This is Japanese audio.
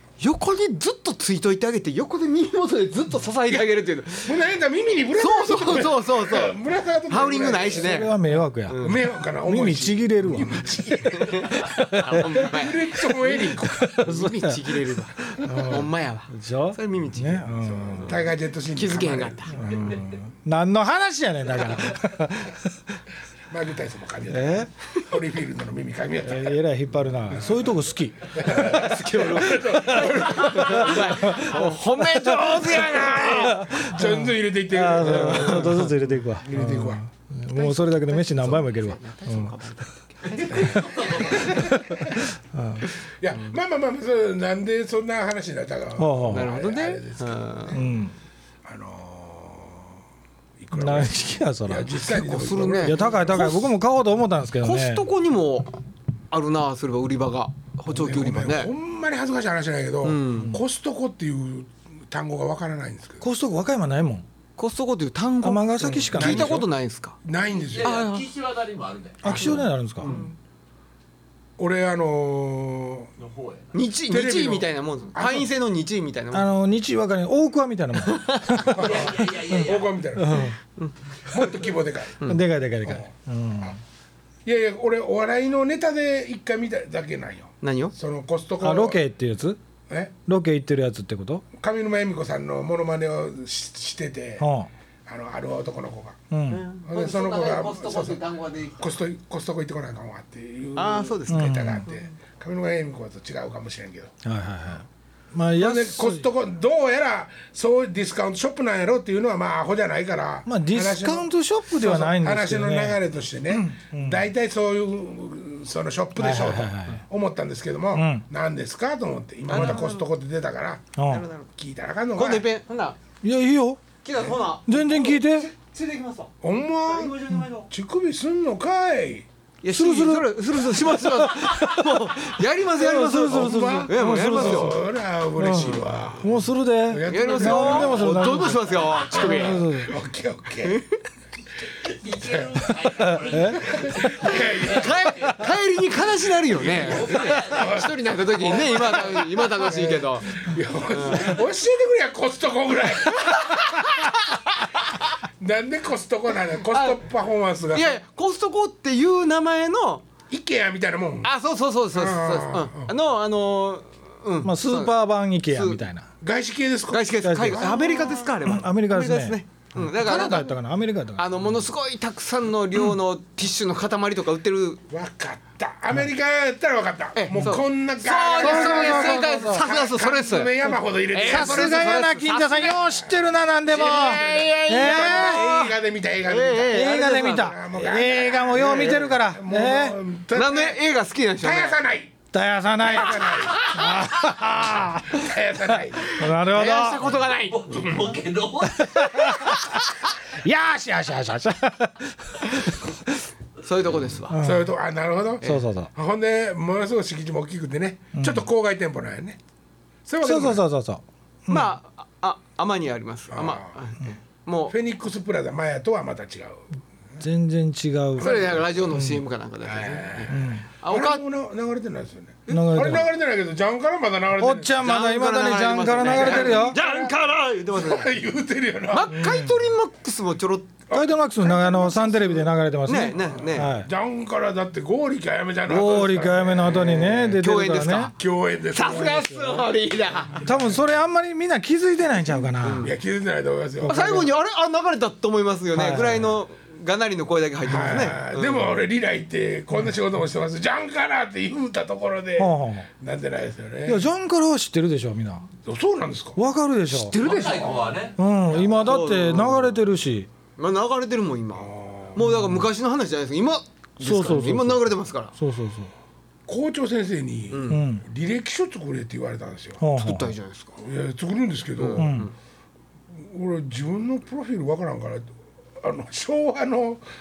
横にずっとついといてあげて横で耳元でずっと支えてあげるっていう胸変だ耳にぶらそう下がっとそうそうそうそうぶら下がっとってハウリングないしそれねは迷惑や、迷惑かな重耳いしちぎれるわあほんまやフレッチョもエリコ耳ちぎれるわほんまやわでしょそれ耳ちぎれるね、うんタイガー・ジェットシーンに気づけへんかっ噛たまれる何の話やねんだからマイク・タイソンも噛み合ったえホリーフィールドの耳噛み合った えらい引っ張るなそういうとこ好 き褒め上手やなちょんずん入れていってあ入ーそうちょっとずつ入れていくわれていくわもうそれだけで飯何杯もいけるわいや、まあまあまあそれなんでそんな話になったかほうほうなるほどねうんうんあのー、いくら 何い匹やそらやい実際にでも結構するねや高い高い僕も買おうと思ったんですけどねコストコにもあるなそれは売り場が補聴い器く売らりぐら場いねほねんまに恥ずかしい話なんやけど、んコストコっていう単語がわからないんですけどコストコ和歌山ないもんコストコっていう単語尼崎しかない聞いたことないんですかないんですよあー岸和田にもあるんだよ秋潮であるんですか、俺あのの方や日位テレビの日位みたいなもんですあそう会員制の日位みたいなもあんの日和歌山大桑みたいなないやいやいやいー、や大川みたいな、もっと規模でかいもんでかいでかいでかい、うん、いやいや俺お笑いのネタで一回見ただけなんよ何よそのコストコあロケっていうやつえロケ行ってるやつってこと上沼恵美子さんのモノマネをししててはあのある男の子があ、うんほんでその子がコストコっていう単語が出てきたコストコストコ行ってこないかんわっていうあーそうですかネタがあって上沼恵美子と違うかもしれんけどはいはいはいまあほんで安いコストコどうやらそういうディスカウントショップなんやろっていうのはまあアホじゃないからまあディスカウントショップではないんですけどね話の流れとしてね大体そういうそのショップでしょうとはいはいはいはい思ったんですけどもん何ですかと思って今またコストコって出たからうん聞いたらあかんの今か度いいっぺんほんならいやいいよ来たほな全然聞いて連れてきますわお前乳首すんのかいいやするするするするするしますします もうやりますやりますするするするほんまいやもうやりますよそりゃ嬉しいわもうするでやっやてりくれますたよオ何でもするどんどんしますよ乳首そうそうッケーオッケーいけるんかいこれ帰りに悲しなるよね一人になった時にね今今楽しいけどいや教えてくれやコストコぐらいなんでコストコなのコストパフォーマンスがいやいやコストコっていう名前のイケアみたいなもんあそうそうそうそうそうそうですうんあのあのうんまあスーパー版 IKEA みたいな外資系ですか外資系です外資海外アメリカですかあれはアメリカですねうんだカかナらダなやっんたかかなアメリカやったかあなのものすごいたくさんの量のティッシュの塊とか売ってる分かったアメリカやったら分かった、ええもうそうこんなガーそうでガーすそうですガーそうですさすがですそれです缶詰山ほど入れてええささすがすがやな金田さんよう知ってるななんでも映画で見た映画で見た、ええええ映画で見た映画もよう見てるからもう、ねたなんで映画好きなんでしょう絶ねやさない絶 やさない絶やさないなるほ絶やしたこどとがないボケのよしよしよしよしそういうとこですわそういうとこあなるほど そうそうそうほんでものすごい敷地も大きくてね、ちょっと郊外店舗なんやねそういうわけそでうもなそういそうそうそうまあああ天にありますあまあもフェニックスプラザマヤとはまた違う全然違ううそれだからラジオの CM かなんかだったねああおかれもな流れてないですよね流れあてれる流れてないけどジャンからまだ流れてないおっちゃんまだいまだにジャンから流れてるよジャンから言ってますね 言うてるよな、まあ買い取りマックスもちょろっガイドマックスの長野サンテレビで流れてますねねねねはいジャンからだって剛力あやめじゃない剛力あやめの後にね出て共る演かですらねか共演ですさすがっすよリーダー多分それあんまりみんな気づいてないんちゃうかないや気づいてないと思いますよ最後にあれあ流れたと思いますよはいねはいぐらいのがなりの声だけ入ってますねはいうんでも俺リライってこんな仕事もしてます、ジャンからって言うたところで、ほうほうなんてないですよいやねジャンからは知ってるでしょみんなそうなんですかわかるでしょ知ってる若い子はねうん今だって流れてるしまあ流れてるもん今もうだから昔の話じゃないですか今ですからねそうそうそうそう今流れてますからそうそうそう校長先生にんうん履歴書作れって言われたんですよ。ほう作ほっうたらいいじゃないですかいや作るんですけど、ん俺自分のプロフィールわからんからあの昭和の